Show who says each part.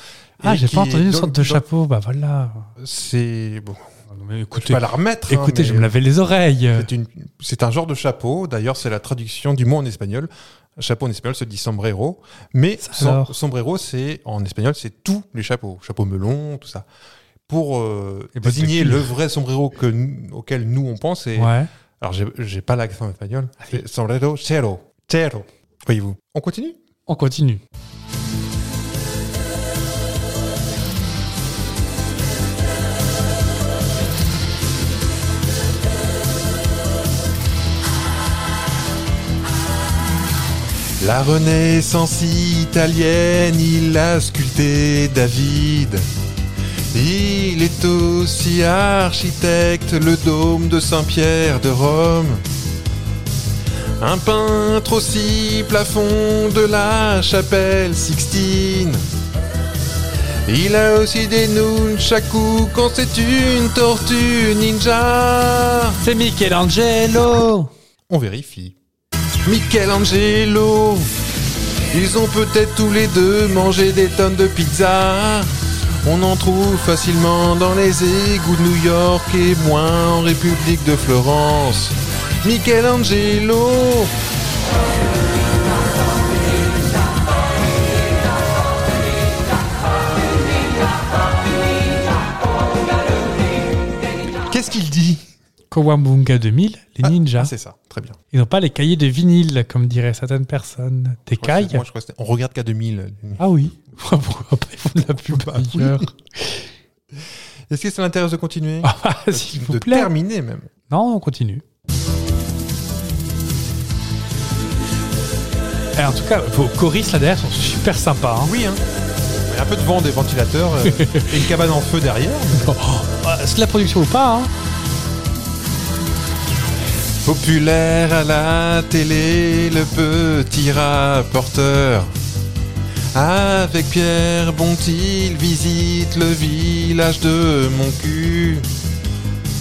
Speaker 1: ah
Speaker 2: et
Speaker 1: j'ai
Speaker 2: qui
Speaker 1: pas
Speaker 2: est
Speaker 1: entendu une
Speaker 2: dans-
Speaker 1: sorte de
Speaker 2: dans- Ah,
Speaker 1: chapeau. Bah voilà.
Speaker 2: C'est bon, je
Speaker 1: écoutez,
Speaker 2: vais pas la remettre. hein,
Speaker 1: écoutez, je me
Speaker 2: mais
Speaker 1: euh, lavais les oreilles.
Speaker 2: c'est une- C'est un genre de chapeau. D'ailleurs, c'est la traduction du mot en espagnol. Chapeau en espagnol se dit sombrero, mais
Speaker 1: Ça
Speaker 2: som-
Speaker 1: alors.
Speaker 2: sombrero, c'est en espagnol, c'est tous les chapeaux, chapeau melon, tout ça. Pour euh,
Speaker 1: Et bottes de
Speaker 2: désigner
Speaker 1: cuir.
Speaker 2: le vrai sombrero que, nous- auquel nous on pense, et
Speaker 1: Ouais.
Speaker 2: Alors, j'ai- j'ai pas l'accent espagnol. C'est sombrero cero. Cero. Voyez-vous. On continue
Speaker 1: On continue.
Speaker 2: La Renaissance italienne, il a sculpté David. Il est aussi architecte, le dôme de Saint-Pierre de Rome. Un peintre aussi, plafond de la chapelle Sixtine. Il a aussi des nunchaku quand c'est une tortue ninja.
Speaker 1: C'est Michelangelo.
Speaker 2: On vérifie. Michelangelo Ils ont peut-être tous les deux mangé des tonnes de pizza. On en trouve facilement dans les égouts de New York et moins en République de Florence. Michelangelo Qu'est-ce qu'il dit
Speaker 1: Kowabunga 2000, les
Speaker 2: Ah,
Speaker 1: ninjas.
Speaker 2: ah, c'est ça, très bien.
Speaker 1: Ils n'ont pas les cahiers de vinyle, comme diraient certaines personnes. Des
Speaker 2: Je crois que c'est-
Speaker 1: cailles
Speaker 2: moi, je crois que c'était- On regarde K2000.
Speaker 1: Ah oui. Pourquoi pas Ils font de la pub
Speaker 2: Bah oui.
Speaker 1: ailleurs.
Speaker 2: Est-ce que ça l'intéresse de continuer
Speaker 1: Ah, S'il vous
Speaker 2: De
Speaker 1: plaît.
Speaker 2: terminer même.
Speaker 1: Non, on continue. Et Eh, en tout cas, vos choristes là derrière sont super sympas. hein.
Speaker 2: Oui, hein. Il y a un peu de vent des ventilateurs euh, et une cabane en feu derrière. mais-
Speaker 1: Oh, euh, c'est de la production ou pas hein
Speaker 2: Populaire à la télé, le petit rapporteur. Avec Pierre Bonti, il visite le village de mon cul.